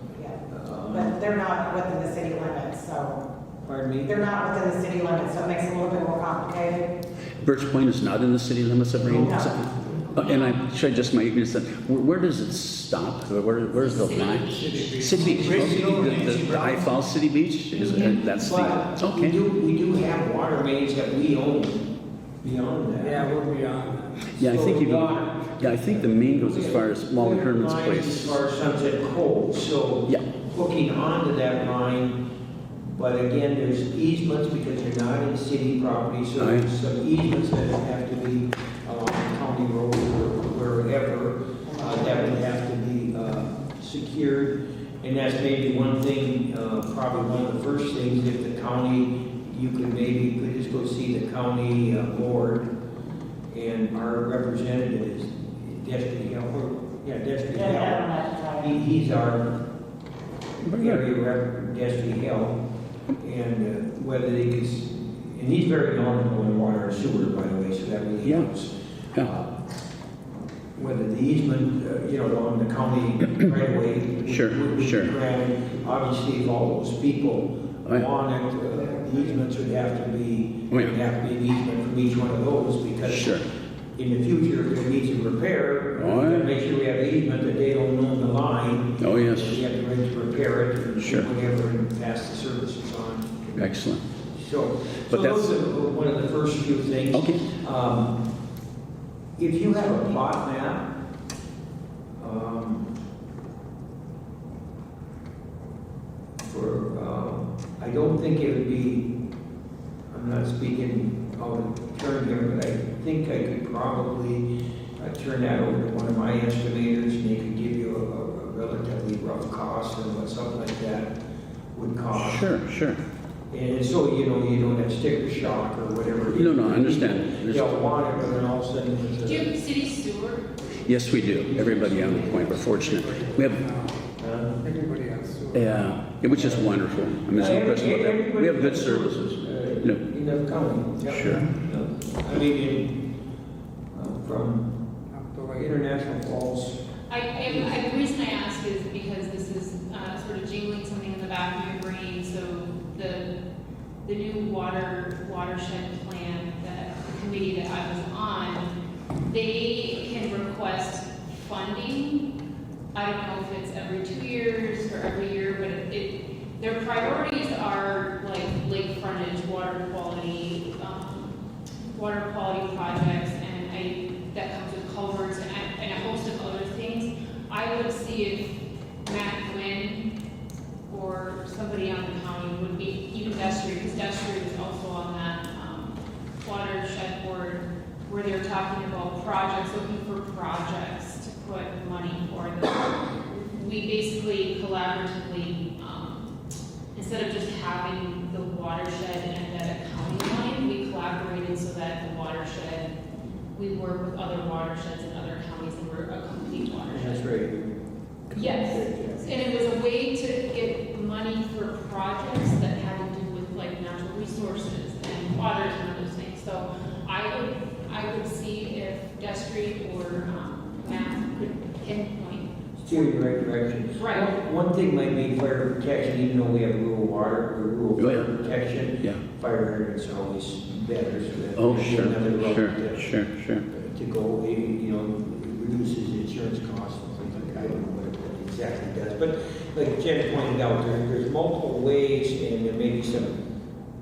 Yeah, uh, But they're not within the city limits, so, pardon me? they're not within the city limits, so it makes it a little bit more complicated. Birch Point is not in the city limits of Rain. No. is it? Uh, And I, should I just my ignorance, that- where, where does it stop? Where, where's the line? City Beach. Okay, The, the, the High Falls City Beach, is, it- that's But the, we okay. do, we do have water mains that we own beyond that. Yeah, we're beyond that. Yeah, I think So even, water- yeah, I think the main goes as far as Wally Herman's Lines place. As far as Sunset Cove, so. Yeah. Hooking onto that line, but again, there's easements because you're not in city property, so Aye. there's some easements that have to be along county road or wherever, uh, that would have to be, uh, secured. And that's maybe one thing, uh, probably one of the first things, if the county, you could maybe, you could just go see the county uh, board and our representative is Destry Helper, yeah, Destry They're Helper. not on that He, side. he's our Very good. area rep, Destiny Hill, and uh, whether they could, s- and he's very knowledgeable in water and sewer, by the way, so that really Yeah. helps. Yeah. Uh, Whether the easement, uh, you know, on the county right away. would- Sure, would be sure. granted. Obviously, if all those people Aye. want it, uh, the easements would have to be, Oh, yeah. would have to be an easement from each one of those, because Sure. in the future, if there needs a repair, Oh, we yeah. gotta make sure we have the easement that they don't own the line. Oh, yes. We have the right to repair it and Sure. whatever and pass the services on. Excellent. So, so But that's- those are one of the first few things. Okay. Um, If you have a plot map, um, for, um, I don't think it would be, I'm not speaking out of turn here, but I think I could probably uh, turn that over to one of my estimators, and they could give you a- a a relatively rough cost and what something like that would cost. Sure, sure. And so, you know, you don't have sticker shock or whatever. No, no, I understand. They'll want it, but then all of a sudden it's Do a. you have city sewer? Yes, we do. Everybody on the point, we're fortunate. We have, Huh? Everybody else. so- yeah, which is wonderful. I mean, there's no question about that. We have good services. Uh, No, In the county. yeah. Sure. Yeah. I mean, in, uh, from Up the way. International Falls. I, I, I- the reason I ask is because this is, uh, sort of jingling something in the back of your brain, so the, the new water, watershed plan that the committee that I was on, they can request funding. I don't know if it's every two years or every year, but it- it, their priorities are like lake frontage, water quality, um, water quality projects, and I, that comes with culverts and, I- and a host of other things. I would see if Matt Quinn or somebody on the county would be, even Destry, because Destry is also on that, um, watershed board, where they're talking about projects, looking for projects to put money for them. We basically collaboratively, um, instead of just having the watershed and that county line, we collaborated so that the watershed, we work with other watersheds and other counties, and we're a complete watershed. That's right. Yes, and it was a way to get money for projects that had to do with like natural resources and waters and those things. So I would, I would see if Destry or um, Matt could pinpoint. Steer in the right direction. Right. One one thing might be fire protection, even though we have rural water, or rural Oh, yeah. fire protection, yeah. fire hydrants are always better, so that. Oh, there's sure, another road sure, to- sure, sure. to go, it, you know, reduces insurance costs and things like that. I don't know what it exactly does, but like Jen pointed out, there, there's multiple ways and there may be some,